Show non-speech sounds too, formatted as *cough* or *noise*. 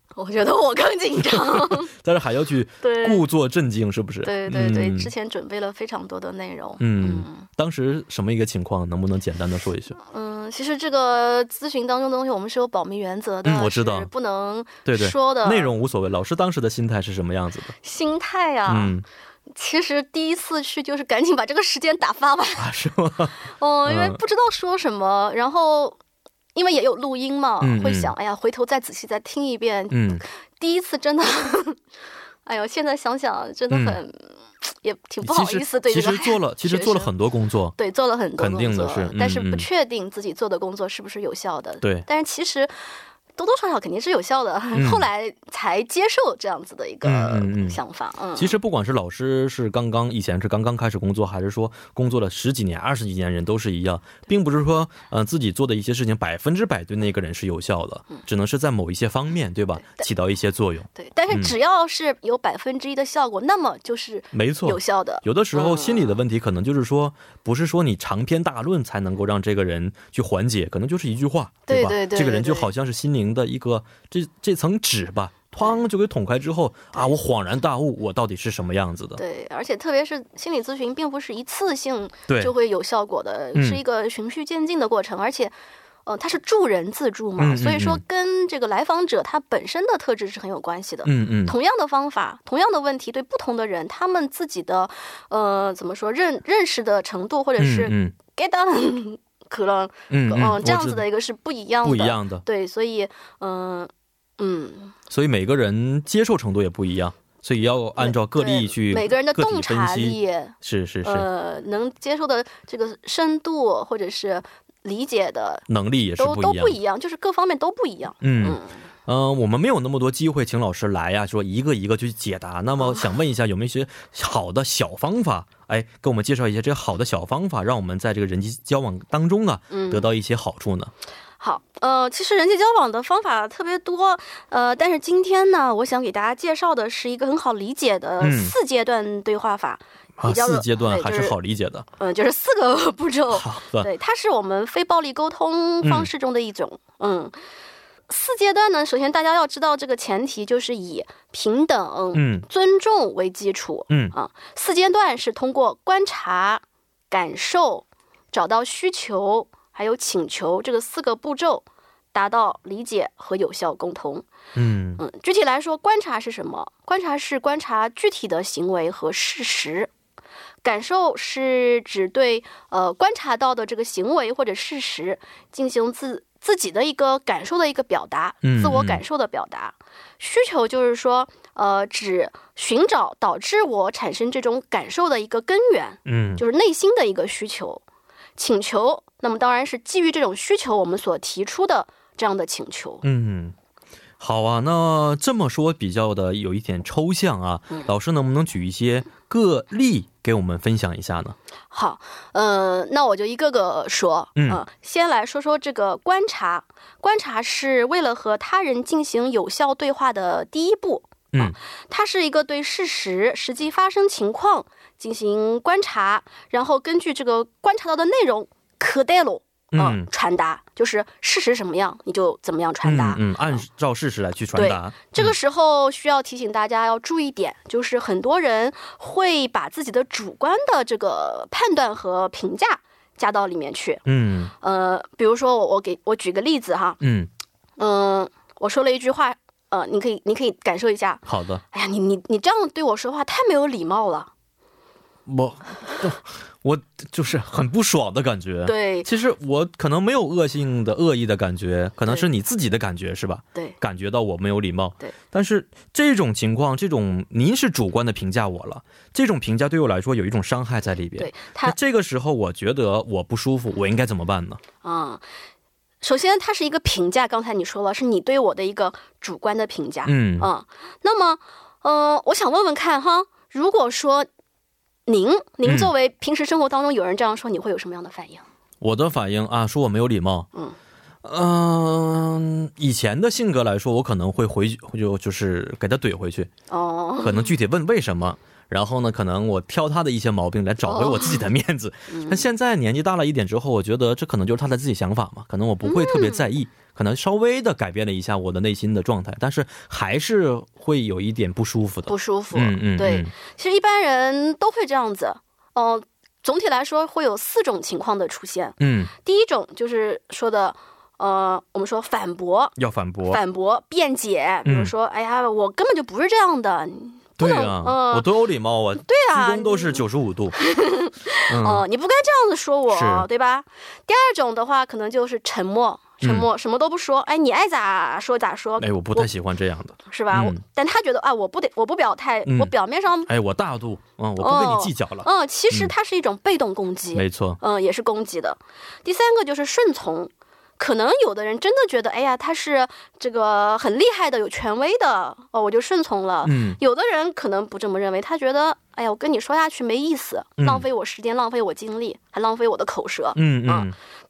我觉得我更紧张，但是还要去对故作镇静，是不是？对对对，嗯之前准备了非常多的内容。嗯，当时什么一个情况？能不能简单的说一下？嗯，其实这个咨询当中的东西，我们是有保密原则的，嗯我知道是不能对对，说的内容无所谓。老师当时的心态是什么样子的？心态啊。嗯其实第一次去就是赶紧把这个时间打发完，啊，是吗？ *laughs* 哦，因为嗯不知道说什么，然后因为也有录音嘛，嗯嗯会想，哎呀，回头再仔细再听一遍。嗯，第一次真的，哎呦，现在想想真的很，也挺 *laughs* 不好嗯其意实思对其这个实。做 *laughs* 了，其实学做了生很多工作。对，做了很多肯定工作的是嗯但是不嗯确定自己做的工作是不是有效的。对但是其实多多少少肯定是有效的，后来才接受这样子的一个嗯嗯嗯嗯想法。嗯，其实不管是老师是刚刚以前是刚刚开始工作，还是说工作了十几年、二十几年人都是一样，并不是说呃自己做的一些事情百分之百对那个人是有效的，嗯只能是在某一些方面，对吧？起到一些作用。对，但是只要是有百分之一的效果，那么就是没错有，效嗯的。有的时候心理的问题可能就是说，不是说你长篇大论才能够让这个人去缓解，可能就是一句话，吧？对对对这个人就对对好像是心灵的一个这这层纸吧，哐就给捅开之后啊，我恍然大悟，我到底是什么样子的？对，而且特别是心理咨询，并不是一次性对就会有效果的，嗯是一个循序渐进的过程，而且。呃，它是助人自助嘛，嗯嗯所以说嗯跟这个来访者他本身的特质是很有关系的。嗯嗯，同样的方法，同样的问题，对不同的人，他们自己的呃怎么说认认识的程度，或者嗯是嗯 get down，可 *laughs* 能嗯嗯，嗯、我这样知子的一个是不一样的。不一样的，对，所以嗯、嗯，所以每个人接受程度也不一样，所以要按照个例对去每个人的个体洞察分析力，是是是、呃，能接受的这个深度或者是理解的能力也是都不都一不样。一样，就是各方面都不一样。嗯嗯、呃我们没有那么多机会请老师来呀、说一个一个去解答。那啊么想问一下，有没有一些好的小方法？哎，给我们介绍一些这些好的小方法，让我们在这个人际交往当中啊，嗯得到一些好处呢？好，呃，其实人际交往的方法特别多，呃，但是今天呢，我想给大家介绍的是一个很好理解的嗯四阶段对话法，啊，比较四阶段对还就是好理解的，嗯、就是四个 *laughs* 步骤，好的，嗯对，它是我们非暴力沟通方式中的一种，嗯。四阶段呢，首先大家要知道这个前提就是以平等、嗯尊重为基础，嗯四阶段是通过观察、感受、找到需求，还有请求这个四个步骤，达到理解和有效沟通。嗯嗯，具体来说，观察是什么？观察是观察具体的行为和事实。感受是指对呃观察到的这个行为或者事实进行自自己的一个感受的一个表达，嗯自我嗯感受的表达。需求就是说，呃，指寻找导致我产生这种感受的一个根源，嗯就是内心的一个需求。请求，那么当然是基于这种需求，我们所提出的这样的请求。嗯，好啊，嗯那这么说比较的有一点抽象啊，老师能不能举一些个例给我们分享一下呢？好，呃，那我就一个个说，嗯呃先来说说这个观察。观察是为了和他人进行有效对话的第一步，啊嗯它是一个对事实、实际发生情况进行观察，然后根据这个观察到的内容，可带喽，嗯传达就是事实什么样，你就怎么样传达。嗯嗯，按照事实来去传达。这个时候需要提醒大家要注意点，就是很多人会把自己的主观的这个判断和评价加到里面去。嗯呃，比如说我我给我举个例子哈，嗯，嗯、我说了一句话，呃，你可以你可以感受一下，好的，哎呀，你你你这样对我说话太没有礼貌了。我我就是很不爽的感觉。，嗯对其实我可能没有恶性的恶意的感觉，可能是你自己的感觉是吧？对，感觉到我没有礼貌。对，但是这种情况，这种您是主观的评价我了，这种评价对我来说有一种伤害在里边。对那他，这个时候我觉得我不舒服，我应该怎么办呢？嗯，首先它是一个评价，刚才你说了，是你对我的一个主观的评价。嗯嗯，那么，呃，我想问问看哈，如果说您您嗯作为平时生活当中有人这样说，你会有什么样的反应？我的反应啊，说我没有礼貌。嗯嗯、以前的性格来说，我可能会回就就是给他怼回去，哦，可能具体问为什么，然后呢，可能我挑他的一些毛病来找回我自己的哦面子。嗯但现在年纪大了一点之后，我觉得这可能就是他的自己想法嘛，可能我不会特嗯别在意，可能稍微的改变了一下我的内心的状态，但是还是会有一点不舒服的。不舒服。嗯嗯，对嗯，其实一般人都会这样子。哦、总体来说会有四种情况的出现。嗯，第一种就是说的，呃，我们说反驳、要反驳。反驳、辩解，比如嗯说，哎呀，我根本就不是这样的，对能啊，嗯我多有礼貌啊，对啊鞠躬都是九十五度。嗯哦、你不该这样子说我是，对吧？第二种的话，可能就是沉默，沉默，什么都不说，哎，你爱咋说咋说，嗯哎，我不太喜欢这样的。是吧？我嗯但他觉得啊，我不得，我不表态，嗯我表面上，哎，我大度，嗯，我不跟哦你计较了。嗯、其实嗯它是一种被动攻击，没错，嗯、也是攻击的。第三个就是顺从。可能有的人真的觉得，哎呀，他是这个很厉害的、有权威的，哦，我就顺从了。嗯有的人可能不这么认为，他觉得，哎呀，我跟你说下去没意思，嗯浪费我时间，浪费我精力，还浪费我的口舌。嗯啊嗯